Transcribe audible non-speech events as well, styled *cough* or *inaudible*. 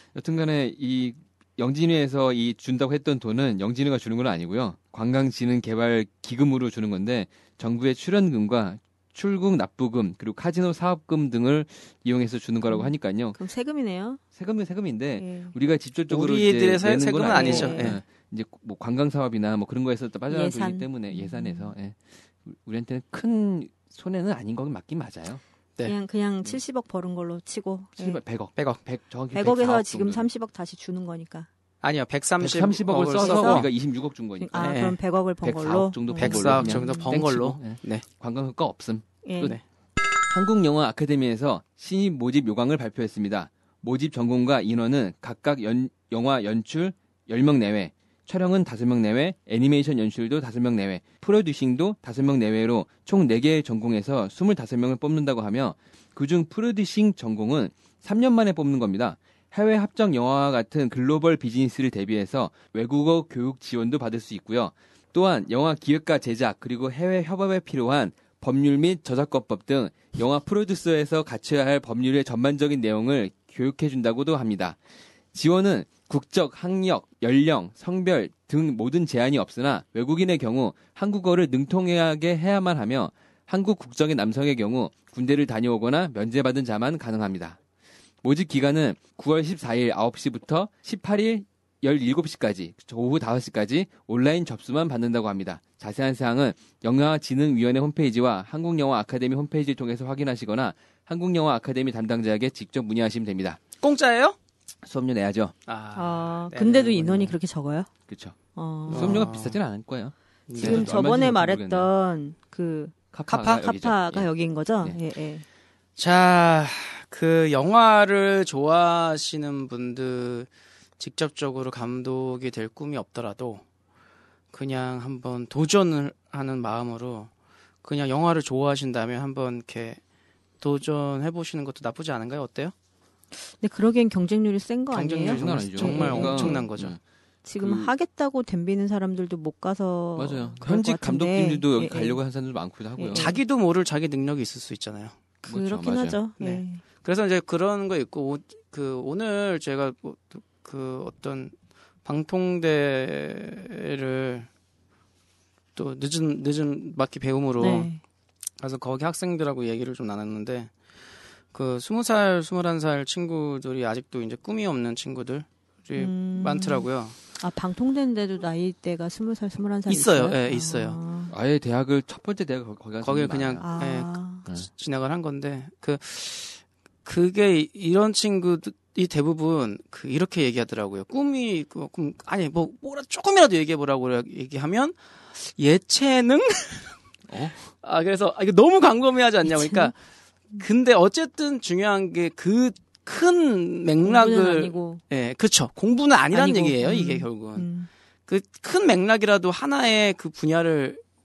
여튼간에 이 영진이에서 이 준다고 했던 돈은 영진이가 주는 건 아니고요. 관광진흥개발기금으로 주는 건데 정부의 출연금과 출국 납부금 그리고 카지노 사업금 등을 이용해서 주는 음. 거라고 하니까요. 그럼 세금이네요. 세금은 세금인데 예. 우리가 직접적으로 우리 이제 애들의 세- 내는 건 세금은 아니고, 아니죠. 예. 이제 뭐 관광 사업이나 뭐 그런 거에서 또 빠져나온 돈이기 예산. 음. 때문에 예산에서 예. 우- 우리한테는 큰 손해는 아닌 거긴 맞긴 맞아요. 네. 그냥 그냥 70억 버는 걸로 치고 예. 700, 100억, 100억. 100 정확히 100억에서 지금 30 30억 다시 주는 거니까. 아니요, 130, 30억을 써서 써서. 우리가 26억 준 거니까. 아 예. 그럼 100억을 번 104억 걸로. 그러니까. 네. 정도 번 104억 그냥 정도 번 땡치고. 걸로. 예. 네. 관광 효과 없음. 예. 네. 한국 영화 아카데미에서 신입 모집 요강을 발표했습니다. 모집 전공과 인원은 각각 연- 영화 연출 10명 내외, 촬영은 5명 내외, 애니메이션 연출도 5명 내외, 프로듀싱도 5명 내외로 총 4개의 전공에서 25명을 뽑는다고 하며 그중 프로듀싱 전공은 3년 만에 뽑는 겁니다. 해외 합정 영화와 같은 글로벌 비즈니스를 대비해서 외국어 교육 지원도 받을 수 있고요. 또한 영화 기획과 제작 그리고 해외 협업에 필요한 법률 및 저작권법 등 영화 프로듀서에서 갖춰야 할 법률의 전반적인 내용을 교육해 준다고도 합니다. 지원은 국적, 학력, 연령, 성별 등 모든 제한이 없으나 외국인의 경우 한국어를 능통하게 해야만 하며 한국 국적인 남성의 경우 군대를 다녀오거나 면제받은 자만 가능합니다. 모집 기간은 9월 14일 9시부터 18일 17시까지 오후 5시까지 온라인 접수만 받는다고 합니다. 자세한 사항은 영화진흥위원회 홈페이지와 한국영화 아카데미 홈페이지를 통해서 확인하시거나 한국영화 아카데미 담당자에게 직접 문의하시면 됩니다. 공짜예요? 수업료 내야죠. 아, 네, 근데도 네, 인원이 네. 그렇게 적어요? 그렇죠. 어. 어. 수업료가 비싸진 않을 거예요. 지금 네. 얼마인지 저번에 잘 말했던 그 카파가 카파 여기죠. 카파가 예. 여기인 거죠? 네. 예, 예. 자, 그 영화를 좋아하시는 분들 직접적으로 감독이 될 꿈이 없더라도 그냥 한번 도전을 하는 마음으로 그냥 영화를 좋아하신다면 한번 이렇게 도전해 보시는 것도 나쁘지 않은가요? 어때요? 근데 그러기엔 경쟁률이 센 거 아니에요? 경쟁률이 그건 예, 아니죠. 정말 그러니까, 엄청난 거죠. 음, 지금 그- 하겠다고 덤비는 사람들도 못 가서 음. 맞아요. 어, 그럴 현직 것 같은데. 감독님들도 여기 예, 예. 가려고 하는 사람도 많고 하고요. 예. 자기도 모를 자기 능력이 있을 수 있잖아요. 그렇죠. 그렇긴 맞아요. 하죠. 네. 예. 그래서 이제 그런 거 있고 오, 그 오늘 제가 뭐, 또그 어떤 방통대를 또 늦은 늦은 막기 배움으로 네. 가서 거기 학생들하고 얘기를 좀 나눴는데 그 스무 살 스물한 살 친구들이 아직도 이제 꿈이 없는 친구들이 음. 많더라고요. 아 방통된데도 나이대가 스무 살 스물한 살 있어요. 있어요? 예, 있어요. 아예 대학을 첫 번째 대학 거기 가는 거길 사람이 그냥 많아요. 아, 아. 네. 지- 진행을 한 건데 그 그게 이- 이런 친구들이 대부분 그 이렇게 얘기하더라고요. 꿈이 그 꿈- 아니 뭐 뭐라 조금이라도 얘기해 보라고 얘기하면 예체능 어? *laughs* 아 그래서 아, 이거 너무 광범위하지 않냐 그러니까 근데 어쨌든 중요한 게 그 큰 공부는 맥락을 아니고 예 그렇죠 공부는 아니라는 아니고. 얘기예요 음. 이게 결국은 음. 그 큰 맥락이라도 하나의 그 분야를